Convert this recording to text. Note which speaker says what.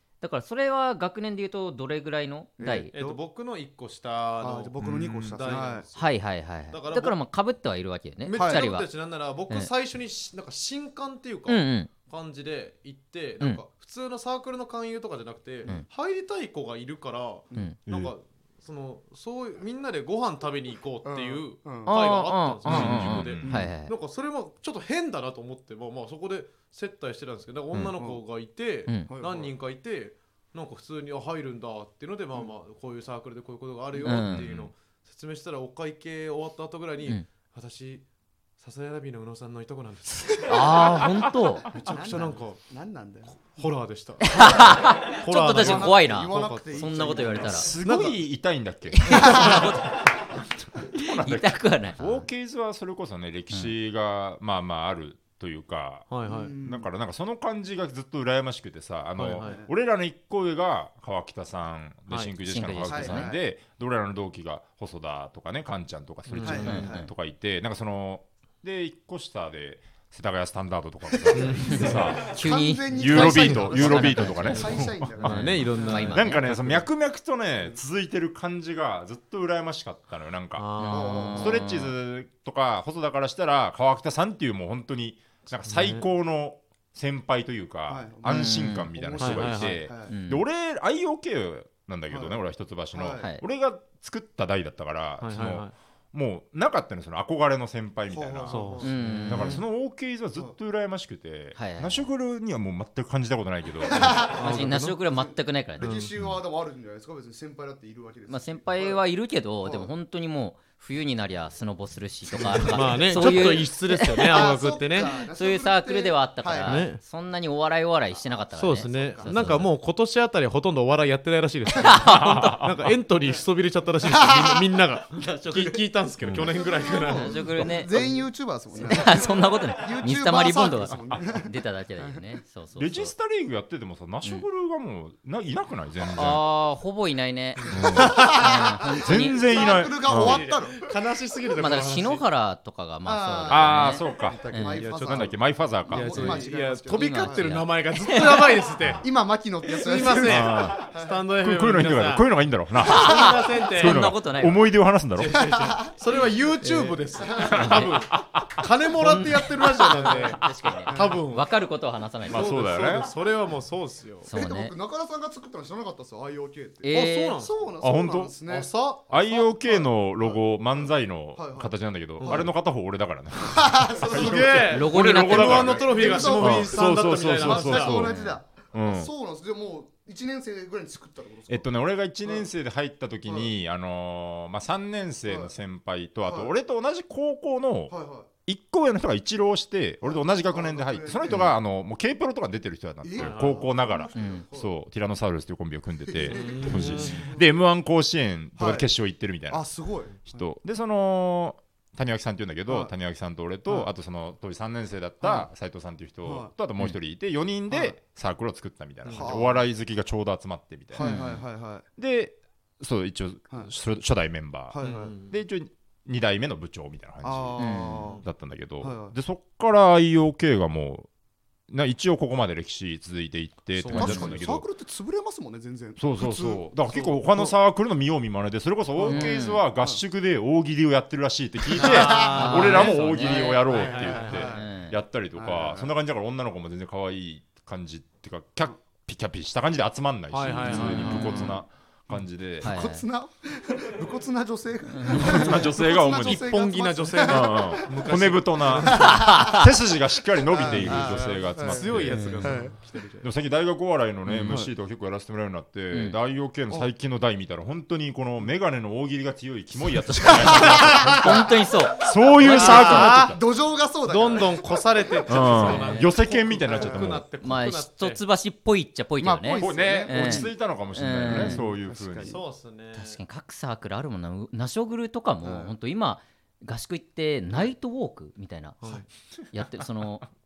Speaker 1: だからそれは学年で言うとどれぐらいの代、
Speaker 2: えっと僕の一個下
Speaker 3: あ
Speaker 2: の
Speaker 3: じゃあ僕の2個下です
Speaker 2: 代
Speaker 3: ね
Speaker 2: なん
Speaker 3: は
Speaker 2: ですよ
Speaker 1: はいはいはいはいだ
Speaker 2: だか
Speaker 1: からら
Speaker 2: 僕
Speaker 1: まあかぶってはいるわけよね
Speaker 2: めっちゃ
Speaker 1: 二人
Speaker 2: 僕
Speaker 1: は
Speaker 2: たちなんなら
Speaker 1: う
Speaker 2: 僕
Speaker 1: ん
Speaker 2: 最初にしなんか新刊っていうか
Speaker 1: うんうん
Speaker 2: 感じで行って
Speaker 1: うん
Speaker 2: なんか普通のサークルの勧誘とかじゃなくて
Speaker 1: ん
Speaker 2: 入りたい子がいるから
Speaker 1: うん
Speaker 4: うん
Speaker 2: なんかそのそういうみんなでご飯食べに行こうっていう
Speaker 3: うんうん
Speaker 2: 会があったん
Speaker 4: あーあー
Speaker 2: ですよ
Speaker 4: うん
Speaker 2: 新宿
Speaker 1: は
Speaker 2: で。
Speaker 1: いはい
Speaker 2: なんかそれもちょっと変だなと思ってまあまあそこで接待してたんですけどなんか女の子がいて
Speaker 1: うん
Speaker 3: うん
Speaker 2: 何人かいてなんか普通にあ入るんだっていうのでまあまあこういうサークルでこういうことがあるよっていうのを説明したらお会計終わった後ぐらいに、
Speaker 1: うん
Speaker 2: 私笹谷ラビーの宇野さんのいとこなんです
Speaker 5: ああ、本当。
Speaker 2: めちゃくちゃなんか
Speaker 3: 何なんだよ
Speaker 2: ホラーでした
Speaker 1: ちょっと確かに怖いな
Speaker 3: 言わなくていい
Speaker 1: そんなこと言われたら
Speaker 4: すごい痛いんだっけ
Speaker 1: 痛くはない
Speaker 4: ウォーケーズはそれこそね歴史がまあまああるというか、
Speaker 2: はいはい、
Speaker 3: うん
Speaker 4: だからなんかその感じがずっと羨ましくてさあの、
Speaker 2: はいはい
Speaker 4: 俺らの一個上が川北さんで
Speaker 2: はい
Speaker 4: 真空ジェシカの川北さん
Speaker 3: 真空ジェシカはい
Speaker 4: で、どれらの同期が細田とかねカンちゃんとかスリちゃ
Speaker 3: はいはい
Speaker 1: はい
Speaker 4: んとかいてなんかそので一個下で世田谷スタンダードとかもさでさ
Speaker 1: 急に
Speaker 3: 完全
Speaker 4: ユーロビート
Speaker 3: 会社員だから
Speaker 4: ユーロビートとかね
Speaker 3: 会社員だから
Speaker 2: まあ ねいろんな
Speaker 1: まあ今
Speaker 4: なんかねその脈々とね続いてる感じがずっと羨ましかったのよなんか
Speaker 2: あー
Speaker 4: ストレッチーズとか細田からしたら川北さんっていうもう本当になんか最高の先輩というか、
Speaker 3: はい
Speaker 4: 安心感みたいな人がいて。
Speaker 3: は
Speaker 1: う
Speaker 3: い
Speaker 1: ん
Speaker 4: で俺 IOK なんだけどね、
Speaker 3: はい
Speaker 4: 俺は一橋の、
Speaker 3: はい
Speaker 1: はい
Speaker 4: 俺が作った代だったから、
Speaker 2: はい
Speaker 4: そ
Speaker 2: はい
Speaker 4: の
Speaker 2: は
Speaker 4: もうなかったのよその憧れの先輩みたいな、
Speaker 2: そ
Speaker 3: ほ
Speaker 2: う
Speaker 3: うほうほう
Speaker 1: うん
Speaker 4: だからその OK はずっと羨ましくて、
Speaker 1: はいはい
Speaker 4: ナショグルにはもう全く感じたことないけど
Speaker 1: マジナショクラ全くないからね
Speaker 3: 歴史はでもあるんじゃないですか別に先輩だっているわけです
Speaker 1: まあ先輩はいるけど、
Speaker 3: はい
Speaker 1: でも本当にもう冬になりゃスノボするしとかなん
Speaker 2: い
Speaker 1: か
Speaker 2: まあねちょっ
Speaker 1: そう
Speaker 2: と
Speaker 1: い
Speaker 2: 異
Speaker 1: う
Speaker 2: 質です よね
Speaker 3: あ
Speaker 2: 青学ってね
Speaker 3: そっか
Speaker 1: そういうサークルではあったから、
Speaker 3: はい
Speaker 2: ね
Speaker 1: そんなにお笑いお笑いしてなかったから
Speaker 2: そう
Speaker 1: ね
Speaker 2: ですね
Speaker 1: そうそう
Speaker 2: なんかもう今年あたりほとんどお笑いやってないらし いです、ね、なんかエントリーしそびれちゃったらしいですみんなみんなが聞聞いたんですけど去年ぐらいから
Speaker 1: ナショクラね
Speaker 3: 全員 YouTuber ですもんね
Speaker 1: そんなことない水溜りボンドが
Speaker 3: サークルですもん
Speaker 1: 出ただけだよねそうそうそう
Speaker 4: レジスタリーグやっててもさナショグルがもうないなくない全然
Speaker 1: ああほぼいないね、 うん
Speaker 4: 全然いな
Speaker 3: サ
Speaker 4: い
Speaker 3: ークルが終わったの
Speaker 2: 悲しすぎる
Speaker 1: まあだから篠原とかがま
Speaker 4: あ
Speaker 1: あ
Speaker 4: あ
Speaker 1: そうだよね
Speaker 4: そうか
Speaker 1: うん
Speaker 3: マイファ
Speaker 2: ち
Speaker 3: さ
Speaker 2: ょっ
Speaker 3: ん
Speaker 2: と
Speaker 4: なんだっけマイファザーか
Speaker 2: いやちょっと
Speaker 3: 僕
Speaker 2: い
Speaker 3: 間違え
Speaker 2: や
Speaker 3: ますけど
Speaker 2: 飛び交ってる名前がずっとやばいですって
Speaker 3: 今牧野ってやつ
Speaker 2: すいません
Speaker 4: あ
Speaker 2: スタンド
Speaker 4: ーこう
Speaker 2: FM
Speaker 4: いうのいいんだ
Speaker 2: 皆
Speaker 4: か
Speaker 2: さ
Speaker 4: ら
Speaker 2: ん
Speaker 4: こういうのがいいんだろうな
Speaker 2: すいませんっ
Speaker 4: こうい
Speaker 2: て
Speaker 4: うの
Speaker 1: そん
Speaker 4: が
Speaker 1: なことないわ
Speaker 4: 思い出を話すんだろ
Speaker 2: それは YouTube です多分金もらってやってるラジオなんで
Speaker 1: 確かにね
Speaker 2: 多分
Speaker 1: 分かることを話さないと、
Speaker 4: まあそうだよね
Speaker 2: そうですそれはもうそうですよ
Speaker 1: そう
Speaker 3: えっと
Speaker 1: ね
Speaker 3: 僕中田さんが作ったの知らなかったですよ IOK って
Speaker 1: え
Speaker 2: あ
Speaker 1: ー、
Speaker 3: そうなん
Speaker 4: あ本当
Speaker 3: そうなんですね
Speaker 2: 朝
Speaker 4: IOK のロゴ漫才の
Speaker 3: はいはい
Speaker 4: 形なんだけど、
Speaker 3: はい
Speaker 4: あれの片方俺だからね
Speaker 2: すげえ
Speaker 1: ロゴになってる
Speaker 4: 俺ロゴだから
Speaker 2: M1
Speaker 4: ね
Speaker 2: のトロフィーが霜降りさんだったみたいな
Speaker 4: そうそうそうそう
Speaker 3: 同じだ
Speaker 4: うん
Speaker 3: そうなんですでもう1年生ぐらいに作ったってことですか
Speaker 4: えっとね、俺が1年生で入った時に、あのーまあ、3年生の先輩と、
Speaker 3: はい
Speaker 4: あと俺と同じ高校の
Speaker 3: はいは
Speaker 4: 1個上の人が一浪して俺と同じ学年で入って
Speaker 3: あ
Speaker 4: その人が、あのもう K プロとか出てる人だったんですよ
Speaker 3: え
Speaker 4: 高校ながら、
Speaker 1: うん
Speaker 4: そうティラノサウルスというコンビを組んでて
Speaker 2: うん
Speaker 4: 当時で m 1甲子園とか
Speaker 3: は
Speaker 4: で
Speaker 3: い
Speaker 4: 決勝行ってるみたいな
Speaker 3: あすごい
Speaker 4: 人、でその谷脇さんっていうんだけど、
Speaker 3: はい
Speaker 4: 谷脇さんと俺と、
Speaker 3: はい
Speaker 4: あとその当時3年生だっ
Speaker 3: は
Speaker 4: た斎藤さんっていう人、
Speaker 3: はい
Speaker 4: とあともう一人いて4人
Speaker 3: はい
Speaker 4: でサークルを作ったみたいな、
Speaker 3: はあ
Speaker 4: お笑い好きがちょうど集まってみたいな。
Speaker 3: はいはいはいは
Speaker 4: でそう一応、
Speaker 3: はい
Speaker 4: 初初代メンバー、
Speaker 3: いはいはい
Speaker 2: うん
Speaker 4: で一応2代目の部長みたいな感
Speaker 3: あ
Speaker 4: じだったんだけど、
Speaker 3: はいはい
Speaker 4: でそっから IOK がもうな一応ここまで歴史続いていってって
Speaker 3: あ
Speaker 4: 感じだっ
Speaker 3: 確
Speaker 4: た
Speaker 3: か
Speaker 4: んだ
Speaker 3: に
Speaker 4: け
Speaker 3: サー
Speaker 4: ど
Speaker 3: クルって潰れますもんね全然
Speaker 4: そうそうそうだから結構
Speaker 3: 他
Speaker 4: 他のサークルの見よう見まねでそれこそ
Speaker 3: うん
Speaker 4: OK ズは合宿で大喜利をやってるらしいって聞いて
Speaker 2: あー
Speaker 4: 俺らも大喜利をやろうって言
Speaker 2: はいはい
Speaker 4: っ
Speaker 2: はい
Speaker 4: て
Speaker 2: はい
Speaker 1: うん
Speaker 4: やったりと
Speaker 3: はいはいは
Speaker 4: か
Speaker 3: い
Speaker 4: そんな感じだから女の子も全然可愛い感じっていうかキャッピキャピした感じで集まんないし
Speaker 2: はいはいはい
Speaker 4: 普通に武骨な感じで。
Speaker 1: はい
Speaker 3: 武骨な武骨な女性が
Speaker 4: な女性が主に
Speaker 3: 武
Speaker 2: 一本気な女性が
Speaker 4: うんうん骨太な背筋がしっかり伸びている女性が集まって
Speaker 2: 強いやつが
Speaker 3: はい
Speaker 2: 来てるじゃん
Speaker 4: でも最近大学お笑いのね
Speaker 3: うん
Speaker 4: MC とか結構やらせてもらうようになって、
Speaker 1: うん
Speaker 4: 大王系の最近の台見たら本当にこのメガネの大喜利が強いキモいやつしかいない
Speaker 1: 本当にそう
Speaker 4: そういうサークルになっちゃっ
Speaker 3: 土壌がそうだから
Speaker 2: どんどん越されてっちゃってそうな
Speaker 4: た、
Speaker 2: ん
Speaker 4: う
Speaker 2: か
Speaker 4: ん、寄せ犬みたいになっちゃったも
Speaker 2: 濃くな
Speaker 4: う
Speaker 2: って濃く
Speaker 1: まあ
Speaker 2: なって
Speaker 1: 一橋っぽいっちゃっぽいけど
Speaker 3: まあ
Speaker 1: ね
Speaker 3: っぽ
Speaker 4: こう
Speaker 3: いです
Speaker 4: ね
Speaker 3: よ、
Speaker 1: ね
Speaker 4: 落ち着いたのかもしれないよね、
Speaker 1: うん
Speaker 4: そういうふうに
Speaker 2: そうっすね
Speaker 1: 確かに各サークルあるもんなうナショグルとかも、
Speaker 3: はい
Speaker 1: 本当今合宿行ってナイトウォークみたいな、
Speaker 2: は
Speaker 1: や ってその